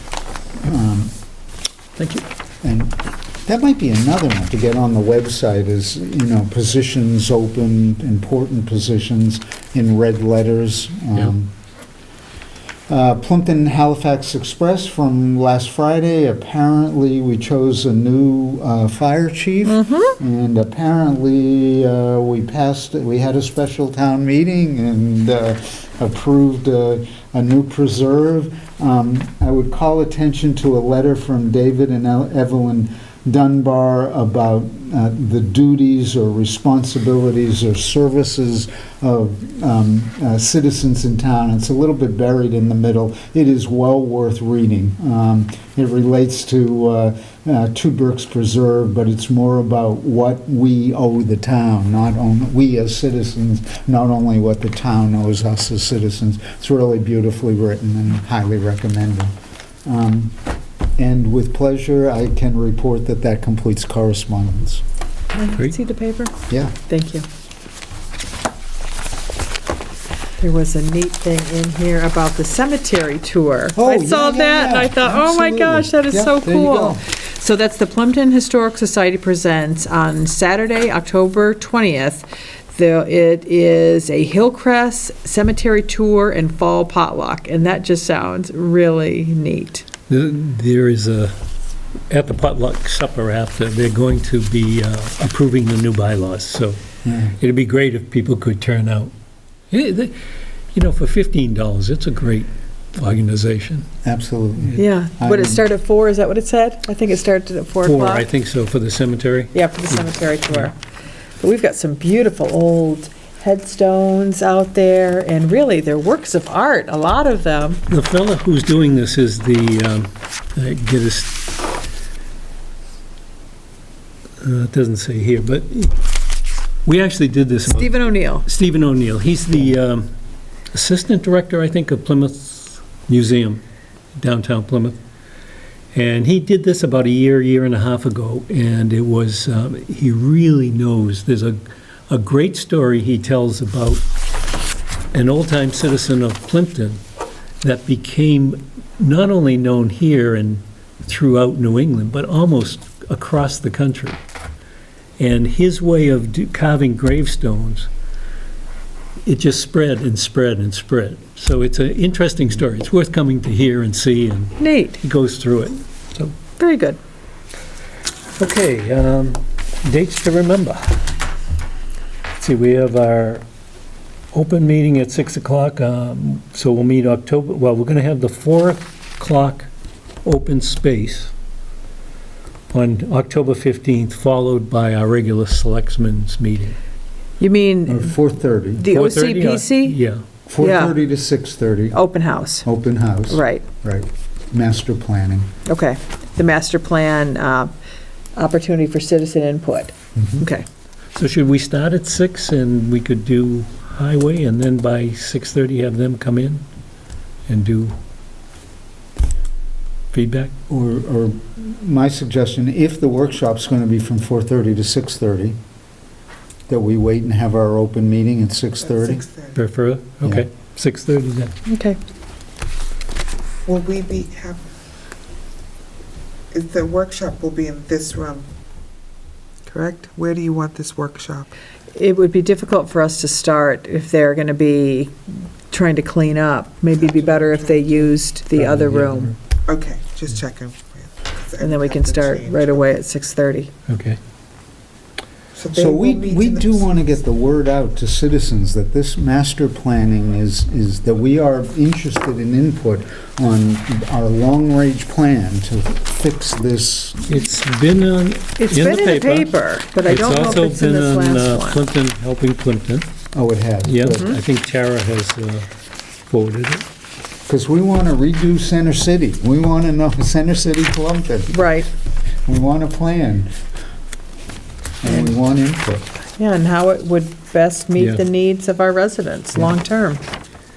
um, Thank you. And that might be another one to get on the website is, you know, positions open, important positions in red letters. Um, uh, Plimpton Halifax Express from last Friday, apparently we chose a new uh, fire chief. And apparently, uh, we passed, we had a special town meeting and uh, approved uh, a new preserve. Um, I would call attention to a letter from David and Evelyn Dunbar about uh, the duties or responsibilities or services of um, uh, citizens in town. It's a little bit buried in the middle. It is well worth reading. Um, It relates to uh, uh, Two Brooks Preserve, but it's more about what we owe the town, not only, we as citizens, not only what the town owes us as citizens. It's really beautifully written and highly recommended. Um, And with pleasure, I can report that that completes correspondence. Great. See the paper? Yeah. Thank you. There was a neat thing in here about the cemetery tour. Oh, I saw yeah, yeah, that and I yeah. thought, oh my Absolutely. gosh, that is Yeah, so there you go. cool. So that's the Plimpton Historic Society presents on Saturday, October 20th. There- It is a Hillcrest Cemetery Tour and Fall Potluck, and that just sounds really neat. There- There is a, at the potluck supper after, they're going to be uh, approving the new bylaws, so Yeah. it'd be great if people could turn out. Eh, they- You know, for $15, it's a great organization. Absolutely. Yeah. Would it I'm- start at four? Is that what it said? I think it started at 4 o'clock. Four, I think so, for the cemetery. Yeah, for the cemetery tour. But we've got some beautiful old headstones out there, and really, they're works of art, a lot of them. The fella who's doing this is the, um, uh, get his, uh, it doesn't say here, but we actually did this. about- Stephen O'Neill. Stephen O'Neill, he's the um, Assistant Director, I think, of Plymouth Museum, downtown Plymouth. And he did this about a year, year and a half ago, and it was, um, he really knows, there's a, a great story he tells about an old-time citizen of Plimpton that became not only known here and throughout New England, but almost across the country. And his way of do- carving gravestones it just spread and spread and spread. So it's an interesting story. It's worth coming to hear and see, and Neat, he goes through it. very good. Okay, um, dates to remember. Let's See, we have our open meeting at 6 o'clock, um, so we'll meet October, well, we're going to have the 4 o'clock open space on October 15th, followed by our regular selectmen's meeting. You Or mean 4:30. the 4:30, uh, OCPC? Yeah. 4:30 to 6:30, Open house, open house. Oh. right, Right. Master planning. okay. The master plan, uh, opportunity for citizen input, okay. So should we start at six and we could do highway and then by 6:30 have them come in and do feedback? Or, or my suggestion, if the workshop's going to be from 4:30 to 6:30, that we wait and have our open meeting at 6:30? Prefer, okay, 6:30 then. Okay. Will we be, have, is the workshop will be in this room, correct? Where do you want this workshop? It would be difficult for us to start if they're going to be trying to clean up. Maybe it'd be better if they used the other room. Okay, just checking. 'Cause And then we everything can has start changed. right away at 6:30. Okay, they So will we, meet we in the- do want to get the word out to citizens that this master planning is, is that we are interested in input on our long-range plan to fix this. it's been on, It's In been the in the paper. paper, but I it's don't know if also it's in been this on uh, last one. Plimpton, Helping Plimpton. Oh, it has. Yeah, I think Tara has uh, forwarded it. Because we want to redo Center City. We want to know Center City, Plumpton. Right, We want a plan. And we want input. yeah, and how it would best Yeah. meet the needs of our residents, long-term.